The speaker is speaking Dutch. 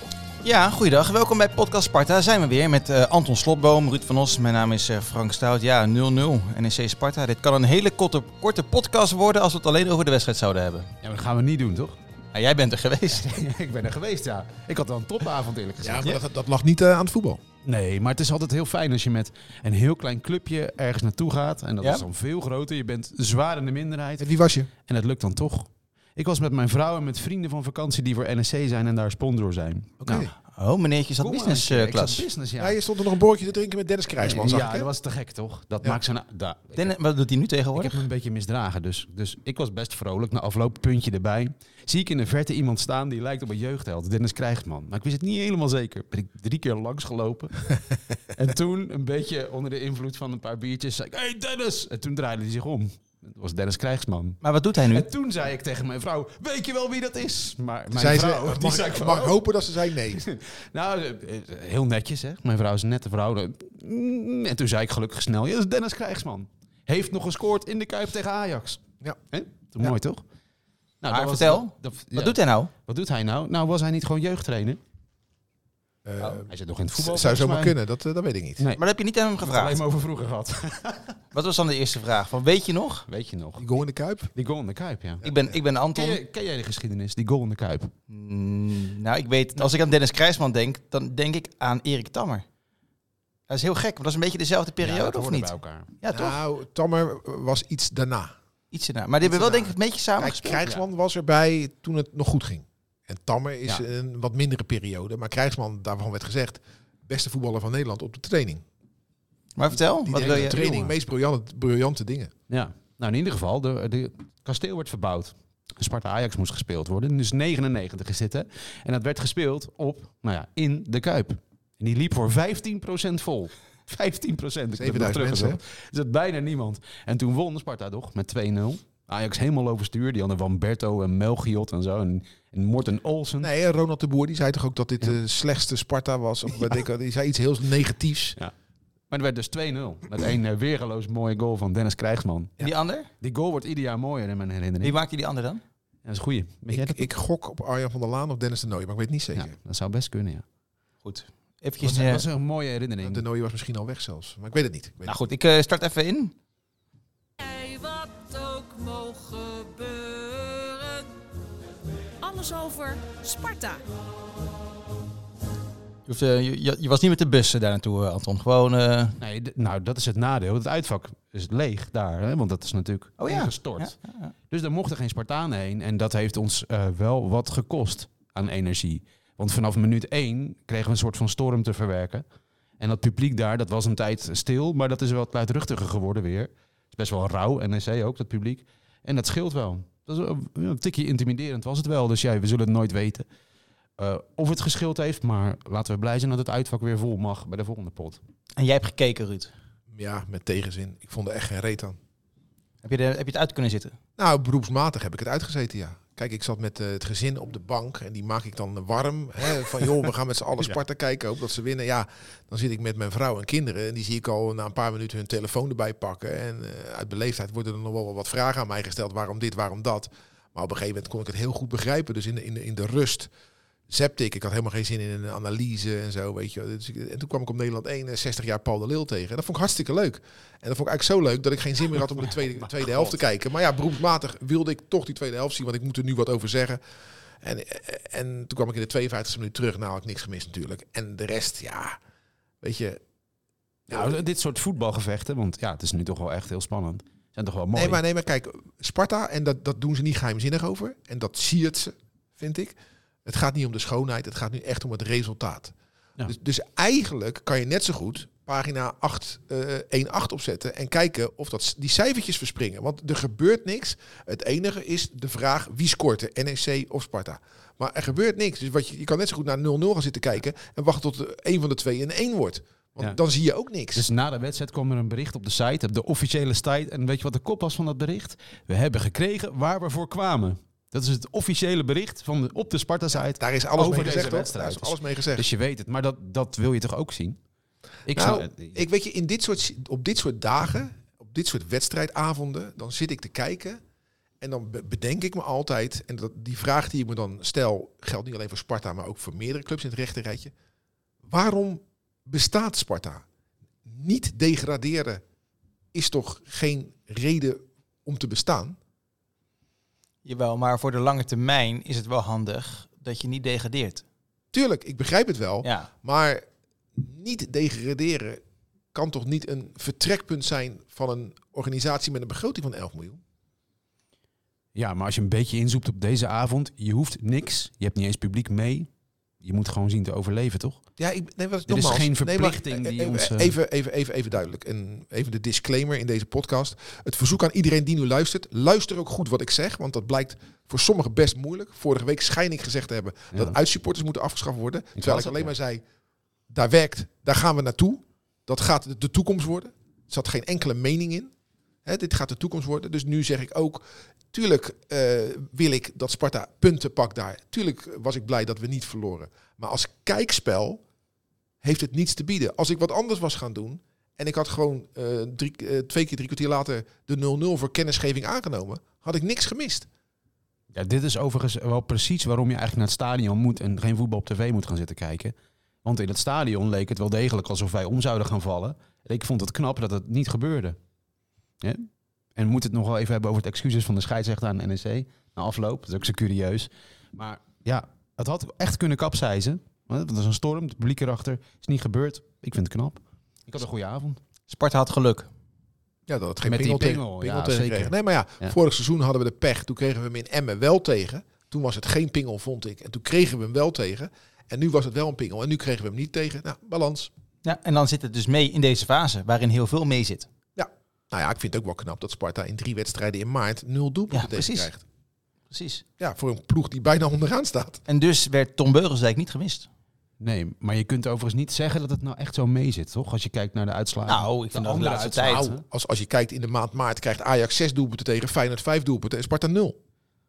Ja, goeiedag. Welkom bij Podcast Sparta. Zijn we weer met eh, Anton Slotboom, Ruud van Os. Mijn naam is eh, Frank Stout. Ja, 0-0 NEC E Sparta. Dit kan een hele korte, korte podcast worden als we het alleen over de wedstrijd zouden hebben. Ja, maar dat gaan we niet doen, toch? Nou, jij bent er geweest. ik ben er geweest, ja. Ik had wel een topavond, eerlijk Ja, gezegd. maar dat, dat lag niet eh, aan het voetbal. Nee, maar het is altijd heel fijn als je met een heel klein clubje ergens naartoe gaat. En dat Ja? is dan veel groter. Je bent zwaar in de minderheid. En wie was je? En het lukt dan toch. Ik was met mijn vrouw en met vrienden van vakantie die voor NSC zijn en daar sponsor zijn. Oké. Nou, Oh, meneertje zat kom maar, business ik eh, zat klas. business, ja. Ja, je stond er nog een boordje te drinken met Dennis Krijgsman, zag ja, ik. hè? dat was te gek, toch? Dat Ja. maakt zijn... da- Den- wat doet hij nu Ik heb tegenwoordig? me een beetje misdragen, dus, dus ik was best vrolijk. Na afloop, puntje erbij. Zie ik in de verte iemand staan die lijkt op een jeugdheld, Dennis Krijgsman. Maar ik wist het niet helemaal zeker. Ben ik drie keer langs gelopen. en toen, een beetje onder de invloed van een paar biertjes, zei ik... Hey Dennis! En toen draaide hij zich om. Het was Dennis Krijgsman. Maar wat doet hij nu? En toen zei ik tegen mijn vrouw, weet je wel wie dat is? Maar mijn Zei ze, eh, vrouw, die mag, zei ik van, mag ik "Oh." hopen dat ze zei nee. Nou, eh, eh, heel netjes hè. Mijn vrouw is een nette vrouw. Mm, En toen zei ik gelukkig snel, ja, dat is Dennis Krijgsman. Heeft nog gescoord in de Kuip tegen Ajax. Ja. Hè? Mooi toch? Maar Nou, dat was- vertel, dat- ja, Wat doet hij nou? wat doet hij nou? Nou, was hij niet gewoon jeugdtrainer? Eh, Hij zit nog in het z- Nou, voetbal. zou volgens mij. zomaar Nou. kunnen, dat, eh, dat weet ik niet. Nee, Maar dat heb je niet aan hem ik heb het alleen gevraagd. maar over vroeger gehad. Wat was dan de eerste vraag? Van, weet je nog? Weet je nog? Die goal in de Kuip? Die goal in de Kuip, ja. Ik ben, ik ben Ken Anton. jij, ken jij de geschiedenis? Die goal in de Kuip. Mm, nou, ik weet, als ik aan Dennis Krijsman denk, dan denk ik aan Erik Tammer. Dat is heel gek, want dat is een beetje dezelfde Ja, dat periode, of hoorde bij niet? elkaar. Ja, toch? Nou, Tammer was iets daarna. Ah, Iets ernaar. Maar die hebben wel denk ik een beetje samen Kijk, gespeeld. Krijgsman was erbij toen het nog goed ging. En Tammer is Ja. een wat mindere periode. Maar Krijgsman, daarvan werd gezegd, beste voetballer van Nederland op de training. Maar vertel, Die wat deed wil op de je? training, Jongen. meest briljante, briljante dingen. Ja, nou in ieder geval, de, de kasteel werd verbouwd. Sparta-Ajax moest gespeeld worden. Dus 99 is dit, hè? En dat werd gespeeld op, nou ja, in de Kuip. En die liep voor 15% vol. 15%. Ik heb het nog 7000 mensen, hè? teruggezocht. Er zat bijna niemand. En toen won Sparta toch met 2-0. Ajax helemaal overstuur. Die hadden Van Berto en Melchiot en zo. En, en Morten Olsen. Nee, en Ronald de Boer die zei toch ook dat dit Hm. Ja. de slechtste Sparta was. Of, weet ik wat, die zei iets heel negatiefs. Maar het werd dus 2-0. Met een eh, weergeloos mooie goal van Dennis Krijgsman. Die ander? Die goal wordt ieder jaar mooier in mijn Wie herinnering. maakte die ander dan? Ja, dat is goeie. Weet jij Ik, dat? ik gok op Arjan van der Laan of Dennis de Nooij, maar ik weet niet zeker. Ja, dat zou best kunnen, ja. Goed. Dat Even. eh, was, was een mooie herinnering. De Nooij was misschien al weg zelfs, maar ik weet het niet. Ik weet nou goed, ik eh, start even in. Bij wat ook mogen gebeuren. Alles over Sparta. Je, hoeft, eh, je, je- je was niet met de bussen daar naartoe, eh, Anton. Gewoon. eh, Nee, d- nou dat is het nadeel. Het uitvak is leeg daar, hè? want dat is natuurlijk Oh ja. ingestort. Dus daar mochten geen Spartanen heen en dat heeft ons eh, wel wat gekost aan energie. Want vanaf minuut één kregen we een soort van storm te verwerken. En dat publiek daar, dat was een tijd stil, maar dat is wel luidruchtiger geworden weer. Het is best wel rauw, NEC ook, dat publiek. En dat scheelt wel. Dat is een, een tikje intimiderend was het wel, dus ja, we zullen het nooit weten. eh, of het geschild heeft, maar laten we blij zijn dat het uitvak weer vol mag bij de volgende pot. En jij hebt gekeken, Ruud. niet. Ja, met tegenzin. Ik vond er echt geen reet aan. Heb je, de, heb je het uit kunnen zitten? Nou, beroepsmatig heb ik het uitgezeten, ja. Kijk, ik zat met eh, het gezin op de bank en die maak ik dan warm. Hè, van joh, we gaan met z'n allen Sparta kijken, hoop dat ze winnen. Ja, dan zit ik met mijn vrouw en kinderen en die zie ik al na een paar minuten hun telefoon erbij pakken. En eh, uit beleefdheid worden er nog wel wat vragen aan mij gesteld. Waarom dit, waarom dat? Maar op een gegeven moment kon ik het heel goed begrijpen. Dus in de, in de, in de rust zepte ik. Ik had helemaal geen zin in een analyse en zo, weet je. wel. Dus ik- en toen kwam ik op Nederland 1 en 60 jaar Paul de Leeuw tegen. En dat vond ik hartstikke leuk. En dat vond ik eigenlijk zo leuk dat ik geen zin meer had om de tweede, tweede helft te kijken. Maar ja, beroepsmatig wilde ik toch die tweede helft zien, want ik moet er nu wat over zeggen. En, en toen kwam ik in de 52e minuut terug. Nou, had ik niks gemist natuurlijk. En de rest, ja, weet je... Nou, dit soort voetbalgevechten, want ja, het is nu toch wel echt heel spannend. Zijn toch wel mooi. Nee, maar, nee, maar kijk, Sparta, en dat, dat doen ze niet geheimzinnig over. En dat zie het ze, vind ik. Het gaat niet om de schoonheid, het gaat nu echt om het resultaat. Ja. Dus, dus eigenlijk kan je net zo goed pagina 8, eh 1-8 opzetten en kijken of dat, die cijfertjes verspringen. Want er gebeurt niks. Het enige is de vraag wie scoort er, NEC of Sparta. Maar er gebeurt niks. Dus wat je, je kan net zo goed naar 0-0 gaan zitten kijken en wachten tot een van de twee een 1 wordt. Want Ja. dan zie je ook niks. Dus na de wedstrijd kwam er een bericht op de site, op de officiële site. En weet je wat de kop was van dat bericht? We hebben gekregen waar we voor kwamen. Dat is het officiële bericht van de, op de Sparta-site. daar is alles Over mee deze gezegd, hoor. Daar wedstrijd. is alles mee gezegd. Dus je weet het, maar dat, dat wil je toch ook zien? Ik Nou, zou- eh, Ik weet je, in dit soort, op dit soort dagen, op dit soort wedstrijdavonden, dan zit ik te kijken. En dan be- bedenk ik me altijd, en dat, die vraag die ik me dan stel, geldt niet alleen voor Sparta, maar ook voor meerdere clubs in het rechterrijtje. Waarom bestaat Sparta? Niet degraderen is toch geen reden om te bestaan? Jawel, maar voor de lange termijn is het wel handig dat je niet degradeert. Tuurlijk, ik begrijp het wel. Ja. Maar niet degraderen kan toch niet een vertrekpunt zijn van een organisatie met een begroting van 11 miljoen? Ja, maar als je een beetje inzoekt op deze avond, je hoeft niks. Je hebt niet eens publiek mee. Je moet gewoon zien te overleven, toch? Ja, ik, nee, wat, Dit is nogmaals, geen nee, maar- verplichting die eh, eh, ons, eh, Even, even, even, even duidelijk. En even de disclaimer in deze podcast. Het verzoek aan iedereen die nu luistert. Luister ook goed wat ik zeg. Want dat blijkt voor sommigen best moeilijk. Vorige week schijn ik gezegd te hebben Ja. dat uitsupporters moeten afgeschaft worden. las Terwijl ik het, alleen ja. maar zei, daar werkt, daar gaan we naartoe. Dat gaat de- de toekomst worden. Er zat geen enkele mening in. Hè, dit gaat de toekomst worden. Dus nu zeg ik ook, tuurlijk eh, wil ik dat Sparta punten pakt daar. Tuurlijk was ik blij dat we niet verloren. Maar als kijkspel heeft het niets te bieden. Als ik wat anders was gaan doen en ik had gewoon eh, drie, eh, twee keer drie kwartier later de 0-0 voor kennisgeving aangenomen, had ik niks gemist. Ja, dit is overigens wel precies waarom je eigenlijk naar het stadion moet en geen voetbal op tv moet gaan zitten kijken. Want in het stadion leek het wel degelijk alsof wij om zouden gaan vallen. En ik vond het knap dat het niet gebeurde. Ja? En we moeten het nog wel even hebben over het excuses van de scheidsrechter aan de NEC. Na afloop, dat is ook zo curieus. Maar ja, het had echt kunnen kapseizen. Want het was een storm, het publiek erachter. Is niet gebeurd. Ik vind het knap. Ik had een goede avond. Sparta had geluk. Ja, dat het geen Met die pingel tegen, pingel, pingel ja, tegen zeker. kregen. Nee, maar ja, Ja. vorig seizoen hadden we de pech. Toen kregen we hem in Emmen wel tegen. Toen was het geen pingel, vond ik. En toen kregen we hem wel tegen. En nu was het wel een pingel. En nu kregen we hem niet tegen. Nou, balans. Ja, en dan zit het dus mee in deze fase, waarin heel veel mee zit. Nou ja, ik vind het ook wel knap dat Sparta in drie wedstrijden in maart nul doelpunten Ja, tegen precies. krijgt. Precies. Ja, voor een ploeg die bijna onderaan staat. En dus werd Tom Beugelsdijk niet gemist. Nee, maar je kunt overigens niet zeggen dat het nou echt zo mee zit, toch? Als je kijkt naar de uitslagen. Nou, ik vind dat de andere laatste tijd- uitslagen. Nou, Als, als je kijkt in de maand maart krijgt Ajax zes doelpunten tegen, Feyenoord vijf doelpunten en Sparta nul.